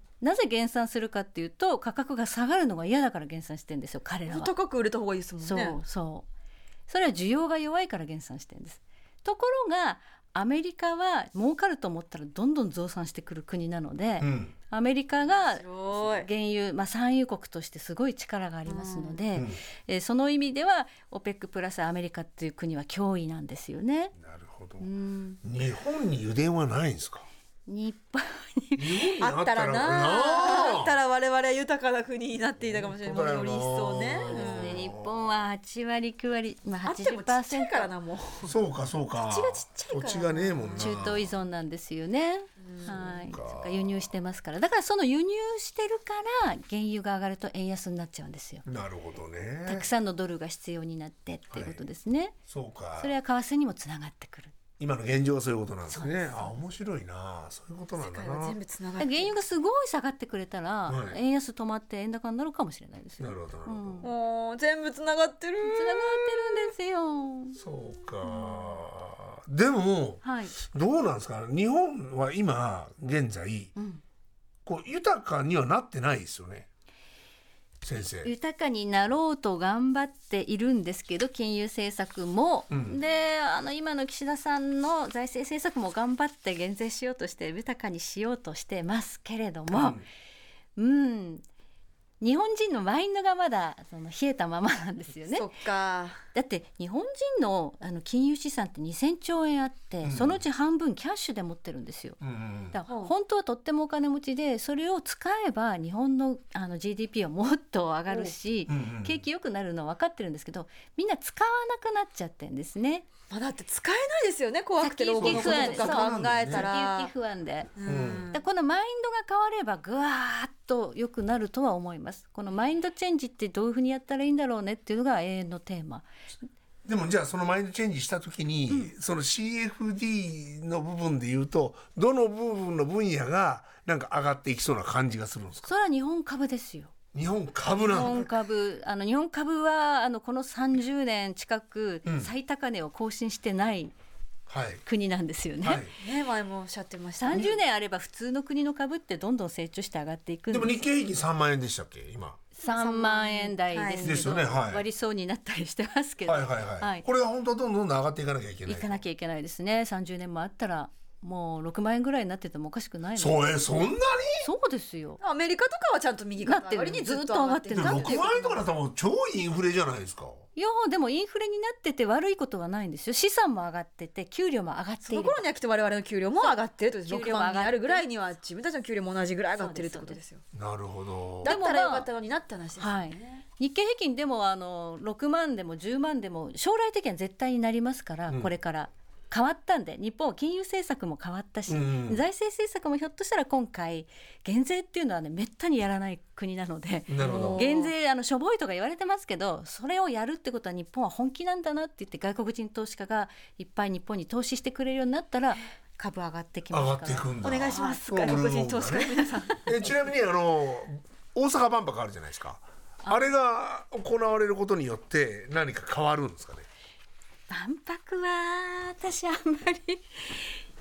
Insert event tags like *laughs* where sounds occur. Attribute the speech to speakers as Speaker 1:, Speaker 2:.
Speaker 1: なぜ減産するかっていうと価格が下がるのが嫌だから減産してるんですよ彼らは
Speaker 2: 高く売れた方がいいですもんね。
Speaker 1: そうそうそれは需要が弱いから減産してるんですところがアメリカは儲かると思ったらどんどん増産してくる国なので、
Speaker 3: うん
Speaker 1: アメリカが
Speaker 2: すごい。
Speaker 1: 原油、まあ、産油国としてすごい力がありますので、
Speaker 3: うん
Speaker 1: えーその意味では OPEC プラスアメリカっていう国は脅威なんですよね。
Speaker 3: なるほど
Speaker 1: うん
Speaker 3: 日本に油田はないんですか
Speaker 1: 日本
Speaker 3: 日本に
Speaker 2: *laughs* あったらなあ
Speaker 3: あ
Speaker 2: あったら我々豊かな国になっていたかもしれない。
Speaker 3: 本当だよ
Speaker 2: より一層ね。
Speaker 3: そうですね
Speaker 2: うん
Speaker 1: 日本は8割9割、まあ、
Speaker 2: あってもちっちゃい
Speaker 1: 80%
Speaker 2: からなもう。
Speaker 3: そうかそうか
Speaker 2: 土地がちっちゃいから
Speaker 3: 土地がねえもんな
Speaker 1: 中東依存なんですよね。はい、
Speaker 3: そうか
Speaker 1: そっか輸入してますから、だからその輸入してるから原油が上がると円安になっちゃうんですよ。
Speaker 3: なるほど
Speaker 1: た
Speaker 3: ね
Speaker 1: くさんのドルが必要になってっていうことですね。
Speaker 3: そうか
Speaker 1: それは為替にもつながってくる。
Speaker 3: 今の現状はそういうことなんですねあ面白いなそういうことなんだ
Speaker 2: 世界は
Speaker 3: な
Speaker 2: 全部つながっ
Speaker 1: 原
Speaker 2: てる。
Speaker 1: 油がすごい下がってくれたら、
Speaker 3: はい
Speaker 1: 円安止まって円高になるかもしれないですよ。
Speaker 3: なるほどなるほど、
Speaker 1: うん
Speaker 2: もう全部つながってる。
Speaker 1: つながってるんです
Speaker 3: そ
Speaker 1: よ。
Speaker 3: うかでも
Speaker 1: はい。
Speaker 3: どうなんですか日本は今現在、
Speaker 1: ん
Speaker 3: こう豊かにはなってないですよね先生
Speaker 1: 豊かになろうと頑張っているんですけど金融政策も、
Speaker 3: うん
Speaker 1: であの今の岸田さんの財政政策も頑張って減税しようとして豊かにしようとしてますけれども、うん、日本人のマインドがまだその冷えたままなんですよね
Speaker 2: そ。っか。
Speaker 1: だって日本人のあの金融資産って2,000兆円あって、
Speaker 3: うん
Speaker 1: そのうち半分キャッシュで持ってるんですよ。
Speaker 3: うん
Speaker 1: だから
Speaker 2: うん
Speaker 1: 本当はとってもお金持ちでそれを使えば日本のあの GDP はもっと上がるし、
Speaker 3: うんうん
Speaker 1: 景気良くなるのは分かってるんですけどみんな使わなくなっちゃってんですね
Speaker 2: まあだって使えないですよね。怖くて
Speaker 1: 先
Speaker 2: 老
Speaker 1: 行
Speaker 2: 後の
Speaker 1: き
Speaker 2: こと
Speaker 1: 不安
Speaker 2: とか考えた
Speaker 1: 有
Speaker 2: ら
Speaker 1: 機。不安で。
Speaker 2: う
Speaker 3: 安
Speaker 2: ん
Speaker 1: だからこのマインドが変わればぐわーっと良くなるとは思いますこのマインドチェンジってどういうふうにやったらいいんだろうねっていうのが永遠のテーマ
Speaker 3: でもじゃあそのマインドチェンジした時に、その CFD の部分で言うとどの部分の分野がなんか上がっていきそうな感じがするんですか
Speaker 1: それは日本株ですよ
Speaker 3: 日本株
Speaker 1: 日
Speaker 3: なん
Speaker 1: 本
Speaker 3: だ
Speaker 1: 株あの日本株はあのこの30年近く
Speaker 3: うん
Speaker 1: 最高値を更新してない
Speaker 3: はい
Speaker 1: 国なんですよね、
Speaker 3: はい
Speaker 2: ね前もおっしゃってましたね。
Speaker 1: 30年あれば普通の国の株ってどんどん成長して上がっていくん
Speaker 3: で
Speaker 1: で
Speaker 3: も日経平均3万円でしたっけ今
Speaker 1: 3万円台
Speaker 2: はい
Speaker 1: ですけど、
Speaker 3: ですよねはい
Speaker 1: 割りそうになったりしてますけど、
Speaker 3: はいはいはい、
Speaker 1: はい
Speaker 3: これが本当はどんどんどん上がっていかなきゃいけない
Speaker 1: 行かなきゃいけないですね30年もあったらもう6万円ぐらいになっててもおかしくないの
Speaker 3: そうえそんなに
Speaker 1: そうですよ
Speaker 2: アメリカとかはちゃんと右肩上がりにずっと上がって
Speaker 3: で
Speaker 2: る
Speaker 1: な
Speaker 3: 6
Speaker 1: っ
Speaker 3: 万
Speaker 1: て
Speaker 3: 円とかだったらもう超インフレじゃないですか
Speaker 1: いやでもインフレになってて悪いことはないんですよ資産も上がってて給料も上がって
Speaker 2: そ
Speaker 1: い
Speaker 2: の
Speaker 1: る
Speaker 2: 頃にはきっと我々の給料も上がってるとです
Speaker 1: そう
Speaker 2: 6万にあるぐらいには自分たちの給料も同じぐらい上がってるってことですよ
Speaker 3: なるほど
Speaker 1: で
Speaker 2: だ
Speaker 1: す
Speaker 2: ったらよかったのになった話ですよね、
Speaker 1: はい日経平均でもあの6万でも10万でも将来的には絶対になりますから、
Speaker 3: うん
Speaker 1: これから変わったんで日本は金融政策も変わったし、
Speaker 3: うん
Speaker 1: 財政政策もひょっとしたら今回減税っていうのはねめったにやらない国なので。
Speaker 3: なるほど
Speaker 1: 減税あのしょぼいとか言われてますけどそれをやるってことは日本は本気なんだなって言って外国人投資家がいっぱい日本に投資してくれるようになったら株上がってき
Speaker 3: 上が
Speaker 1: ます
Speaker 3: って
Speaker 1: か
Speaker 3: い
Speaker 1: ら
Speaker 3: くんだ
Speaker 2: お願いします
Speaker 3: はい
Speaker 2: 外国人投資家の皆さん
Speaker 3: えちなみにあの大阪万博あるじゃないですかあれが行われることによって何か変わるんですかね
Speaker 1: 万博は私あんまり